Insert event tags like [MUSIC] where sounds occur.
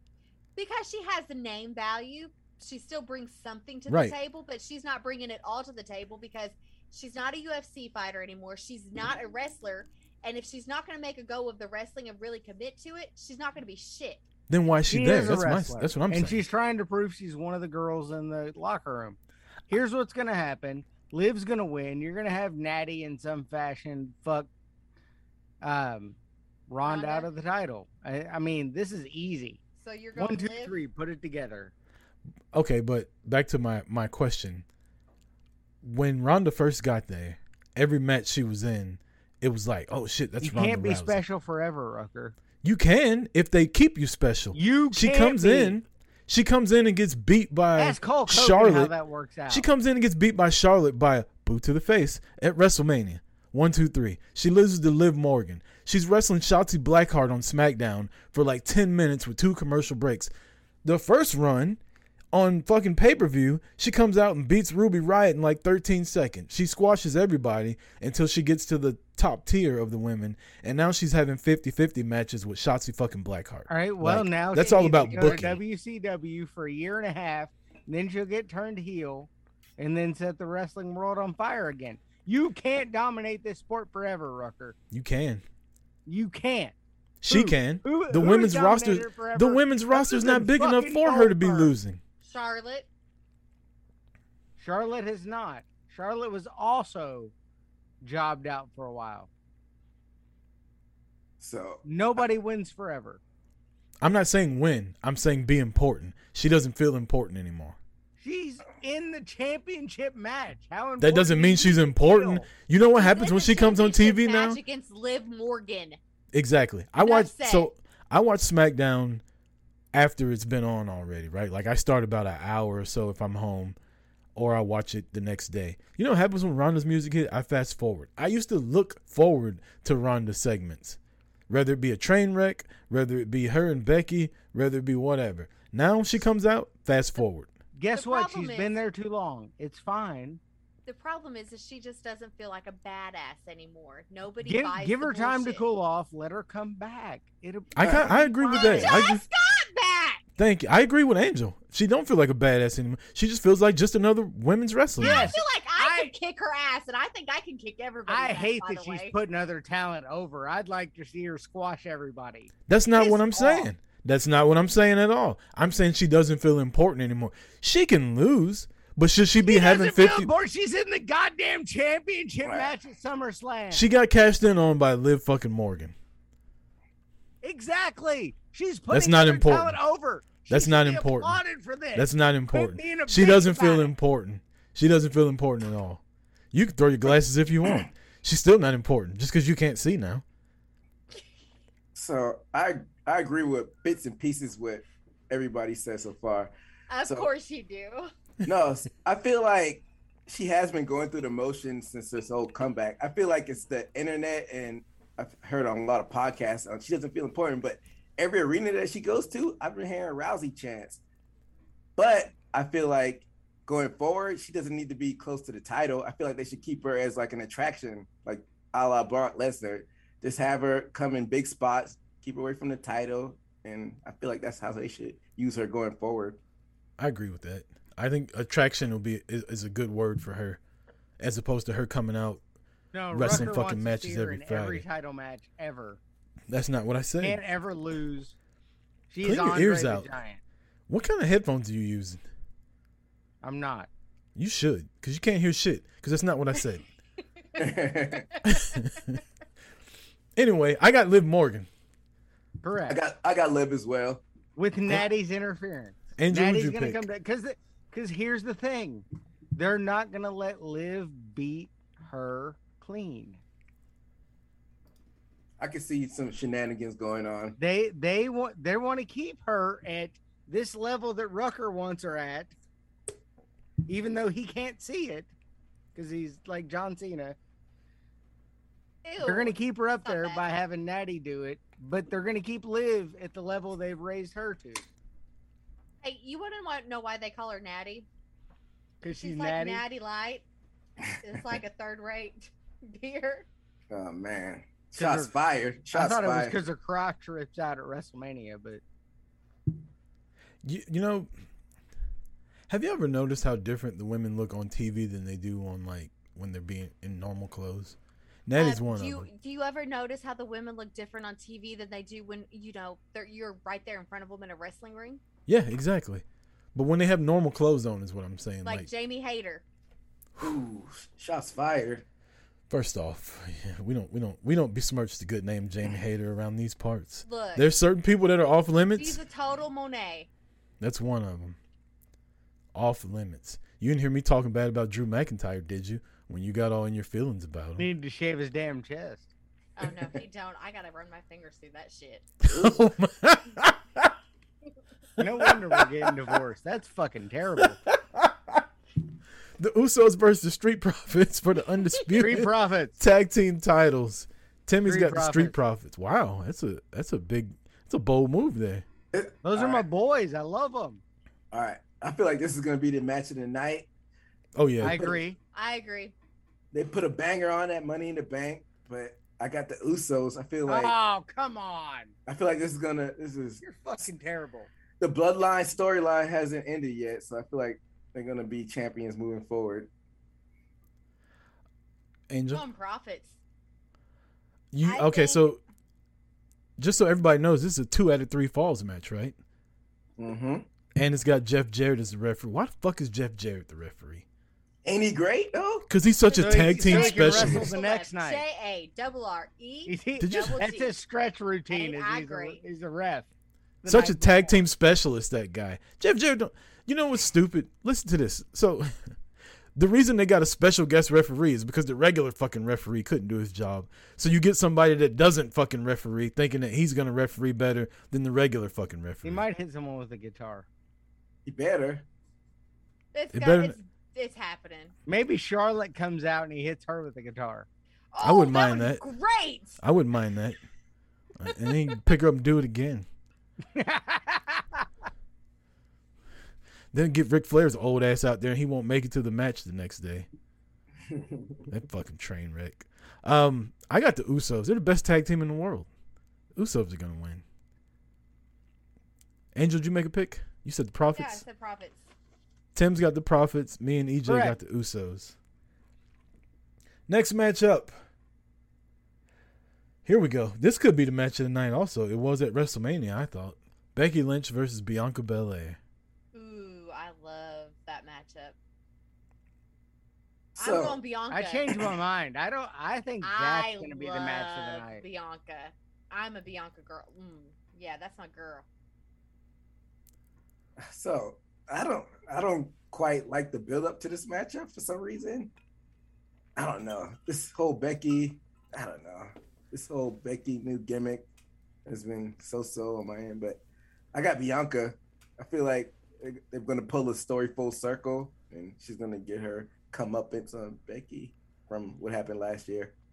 Because she has the name value, she still brings something to Right. the table, but she's not bringing it all to the table because she's not a UFC fighter anymore. She's not a wrestler. And if she's not going to make a go of the wrestling and really commit to it, she's not going to be shit. Then why is she, She there? is That's my. That's what I'm and saying. she's trying to prove she's one of the girls in the locker room. Here's what's gonna happen: Liv's gonna win. You're gonna have Natty in some fashion fuck um Ronda Ronda? out of the title. I, I mean, this is easy. So you're going One, two, to live. three. Put it together. Okay, but back to my my question. When Ronda first got there, every match she was in, it was like, oh shit, that's you Ronda can't be Rousey. special forever, Rucker. You can if they keep you special. You she can't comes be. in, she comes in and gets beat by Ask Hulk Hogan how Charlotte. that works out. She comes in and gets beat by Charlotte by a boot to the face at WrestleMania. One, two, three. She loses to Liv Morgan. She's wrestling Shotzi Blackheart on SmackDown for like 10 minutes with two commercial breaks. The first run on fucking pay per view, she comes out and beats Ruby Riott in like 13 seconds. She squashes everybody until she gets to the top tier of the women. And now she's having 50 50 matches with Shotzi fucking Blackheart. All right. Well, Like, now that's all about booking. WCW for a year and a half, then she'll get turned heel, and then set the wrestling world on fire again. You can't dominate this sport forever, Rucker. You can. You can't. She Who? can. Who- The who women's roster dominated it forever? the women's Other roster's not big enough fucking for her to be Goldberg. losing. Charlotte. Charlotte has not. Charlotte was also jobbed out for a while. So Nobody wins forever. I'm not saying win. I'm saying be important. She doesn't feel important anymore. She's in the championship match. How important That doesn't mean you she's feel? important. You know what happens when she comes on championship TV now? match against Liv Morgan. Exactly. I Enough watch so I watch SmackDown after it's been on already, right? Like I start about an hour or so if I'm home or I watch it the next day. You know what happens when Ronda's music hit? I fast forward. I used to look forward to Ronda segments, whether it be a train wreck, whether it be her and Becky, whether it be whatever. Now she comes out, fast forward. Guess The what? problem She's been there too long. It's fine. The problem is, is she just doesn't feel like a badass anymore. Nobody Give buys give the her time to cool off. Let her come back. It'll. Uh, I ca- I agree with that. I agree, Just got back. thank you. I agree with Angel. She don't feel like a badass anymore. She just feels like just another women's wrestler. I feel like I, I- could kick her ass, and I think I can kick everybody. I ass, hate by that the she's way. putting other talent over. I'd like to see her squash everybody. That's not what I'm off. saying. That's not what I'm saying at all. I'm saying she doesn't feel important anymore. She can lose, but should she be She having doesn't feel 50? important. She's in the goddamn championship Right. match at SummerSlam. She got cashed in on by Liv fucking Morgan. exactly. She's putting That's not important. talent over. She That's not important. applauded for this. That's not important. She doesn't feel it. important. She doesn't feel important at all. You can throw your glasses if you want. She's still not important just because you can't see now. So I I agree with bits and pieces what everybody said so far. Of So- course you do. No, [LAUGHS] I feel like she has been going through the motions since this whole comeback. I feel like it's the internet, and I've heard on a lot of podcasts. uh, She doesn't feel important, but every arena that she goes to, I've been hearing Rousey chants. But I feel like going forward, she doesn't need to be close to the title. I feel like they should keep her as like an attraction, like a la Brock Lesnar. Just have her come in big spots, keep her away from the title, and I feel like that's how they should use her going forward. I agree with that. I think attraction will be is, is a good word for her, as opposed to her coming out. no, wrestling Rucker fucking matches every in every title match ever. That's not what I said. Can't ever lose. She Clean is your Andre ears the out. Giant. What kind of headphones are you using? I'm not. You should, because you can't hear shit. Because that's not what I said. [LAUGHS] [LAUGHS] anyway, I got Liv Morgan. Correct. I got I got Liv as well. With Natty's interference. Angel, Natty's gonna pick? come to because because here's the thing, they're not gonna let Liv beat her clean. I can see some shenanigans going on. They they want they want to keep her at this level that Rucker wants her at, even though he can't see it because he's like John Cena. Ew. They're gonna keep her up there bad. by having Natty do it, but they're gonna keep Liv at the level they've raised her to Hey, you wouldn't want to know why they call her Natty? because She's she's like Natty. Natty Light. It's like a [LAUGHS] third-rate beer. Oh man, Shots her- fired. I Shots thought it was because her crotch ripped out at WrestleMania, but You, you know, have you ever noticed how different the women look on TV than they do on like when they're being in normal clothes? That is Um, one do of you, them. Do you ever notice how the women look different on TV than they do when you know they're you're right there in front of them in a wrestling ring? Yeah, exactly. But when they have normal clothes on, is what I'm saying. Like, Like, Jamie Hayter. Ooh, shots fired. first off, [LAUGHS] yeah, we don't, we don't, we don't besmirch the good name Jamie [LAUGHS] Hayter around these parts. Look, There's certain people that are off limits. she's a total Monet. That's one of them. Off limits. You didn't hear me talking bad about Drew McIntyre, did you? When you got all in your feelings about him. needed to shave his damn chest. Oh no, he don't. I gotta run my fingers through that shit. [LAUGHS] Oh my- [LAUGHS] No wonder we're getting divorced. That's fucking terrible. [LAUGHS] the Usos versus the Street Profits for the undisputed Street Profits. tag team titles. Timmy's Street got the Street Profits. Wow, that's a that's a big that's a bold move there. Those are All my boys. I love them. All right. I feel like this is gonna be the match of the night. Oh yeah, I agree. I agree. They put a banger on that Money in the Bank, but I got the Usos. I feel like oh, come on. I feel like this is gonna this is You're fucking terrible. the bloodline storyline hasn't ended yet, so I feel like they're gonna be champions moving forward. Angel. Come on, profits. You I okay? think- So just so everybody knows, this is a two out of three falls match, right? Mm-hmm. And it's got Jeff Jarrett as the referee. Why the fuck is Jeff Jarrett the referee? Ain't he great though? Because he's such a So tag team so he can wrestle specialist. the next night. J A double R E. Did you- double That's his stretch routine. Is I he's, a, agree. he's a ref. The Such a tag before. team specialist, that guy. Jeff Jarrett. Don't, you know what's stupid? Listen to this. So, [LAUGHS] the reason they got a special guest referee is because the regular fucking referee couldn't do his job. So you get somebody that doesn't fucking referee, thinking that he's gonna referee better than the regular fucking referee. He might hit someone with a guitar. He better. It's It got, better- it's it's happening. Maybe Charlotte comes out and he hits her with the guitar. Oh, I wouldn't that mind that. Great. I wouldn't mind that. Uh, and then pick her up and do it again. [LAUGHS] Then get Ric Flair's old ass out there and he won't make it to the match the next day. [LAUGHS] That fucking train wreck. Um, I got the Usos. They're the best tag team in the world. Usos are gonna win. Angel, did you make a pick? You said the Profits? Yeah, I said profits. Tim's got the Profits. Me and EJ got the Usos. Next matchup. Here we go. This could be the match of the night. Also, it was at WrestleMania. I thought Becky Lynch versus Bianca Belair. Ooh, I love that matchup. So- I'm going Bianca. I changed my mind. I don't. I think that's going to be the match of the night. Bianca. I'm a Bianca girl. Mm, yeah, that's my girl. So I don't I don't quite like the build up to this matchup for some reason. I don't know. This whole Becky, I don't know. This whole Becky new gimmick has been so so on my end, but I got Bianca. I feel like they- they're gonna pull the story full circle and she's gonna get her come up into Becky from what happened last year.